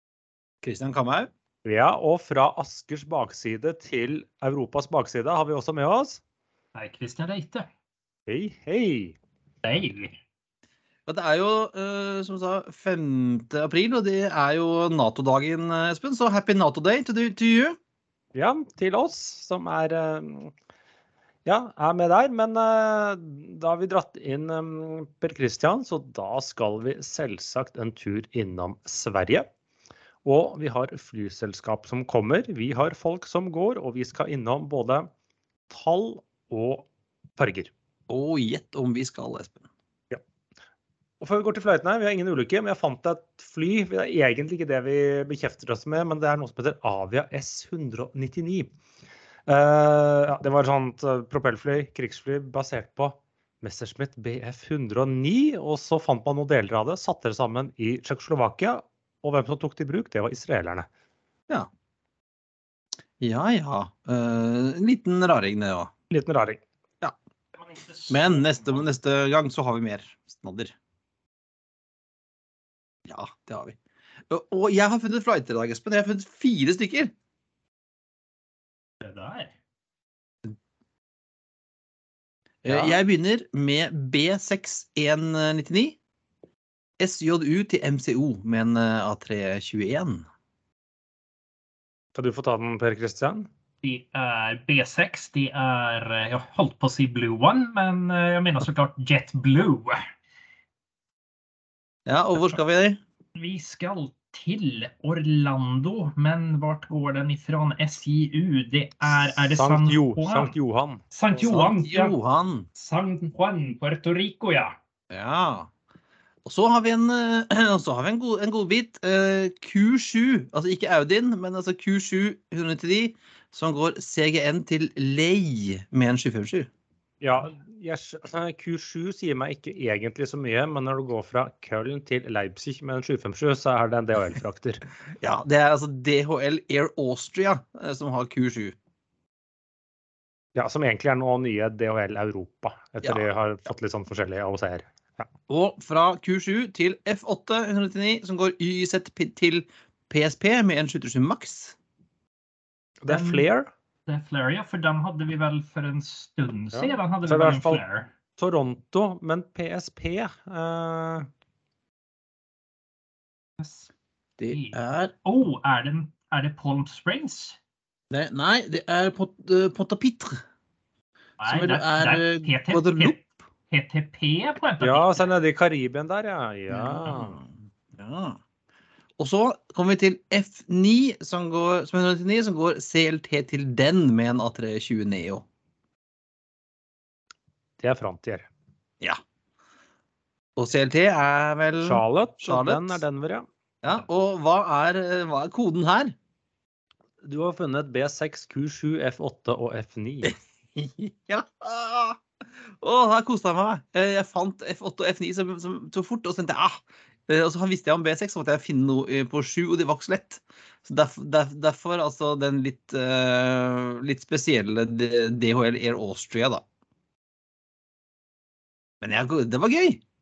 Kristian Kamhaug. Ja, og fra Askers bakside til Europas bakside har vi også med oss Hei, Kristian Reite. Hei, hei. Hei. Ja, Det er jo, eh, som du sa, 5. april, og det er jo Nato-dagen, eh, Espen. Så happy Nato day to, to you. Ja, til oss som er eh, ja, er med der. Men eh, da har vi dratt inn eh, Per Christian, så da skal vi selvsagt en tur innom Sverige. Og vi har flyselskap som kommer, vi har folk som går, og vi skal innom både tall og farger. Og gjett om vi skal, Espen. Og før vi går til fløytene, vi har ingen ulykke, men jeg fant et fly. Det er egentlig ikke det vi bekjefter oss med, men det er noe som heter Avia S199. Uh, ja, det var et sånt eh, propellfly, krigsfly, basert på Messerschmitt BF 109. Og så fant man noen deler av det, satte det sammen i Tsjekkoslovakia. Og hvem som tok det i bruk, det var israelerne. Ja. Ja ja. Uh, en liten raring, det òg. Liten raring. Ja. Men neste, neste gang så har vi mer snadder. Ja, det har vi. Og- jeg har funnet flighter i dag, Espen. Jeg har funnet fire stykker. Det der. Eh, Ja. Jeg begynner med B6199. SJU til MCO med en eh, A321. Kan du få ta den, Per Kristian? De er B6. De er Jeg holdt på å si Blue One, men jeg mener så klart Jet Blue. Ja, og hvor skal vi? Vi skal til Orlando, men hvor går den ifra? SIU, det er Er det San Sankt, jo, Juan? Sankt Johan. Sankt Johan. Sant ja. Johan. San Juan, Puerto Rico, ja. Ja. Og så har vi en, eh, så har vi en, god, en god, bit. Q7, altså ikke Audin, men altså Q7 199, som går CGN til Lei med en 757. Ja, jeg, Q7 sier meg ikke egentlig så mye, men når du går fra Köln til Leipzig med en 757, så er det en DHL-frakter. Ja, det er altså DHL Air Austria eh, som har Q7. Ja, som egentlig er nå nye DHL Europa, etter Ja, de har fått litt sånn forskjellige AOC-er. Og fra Q7 til F8 199, som går YZ til PSP med en 727 Max. Det er Den- Flair, Det for dem hadde vi vel for en stund Ja, hadde vi i hvert en fall- Flare. Toronto, men PSP uh... Det er Oh, er, er, det Palm Springs? det, Nei, det er pot, uh, Potapitre. Som Nej, er, er eh, Guadeloupe. PTP på ett Ja, så er det nede i Karibien der, ja. ja. ja. Og så kommer vi til F9, som, går, som er 199, som går CLT til den med en A320 Neo. Det er Frontier. Ja. Og CLT er vel Charlotte, Charlotte. den er Denver, ja. Ja, Og hva er, hva er koden her? Du har funnet B6, Q7, F8 og F9. ja! Å, her koste jeg meg. Eh, Jeg fant F8 og F9 som, som så fort, og så tenkte jeg ah. Eh, Og så visste jeg om B6, så måtte jeg finne noe eh, på 7, og det var ikke så lett. Så derfor, der, derfor altså den litt, uh, litt spesielle DHL Air Austria, da. Men jeg, det var gøy.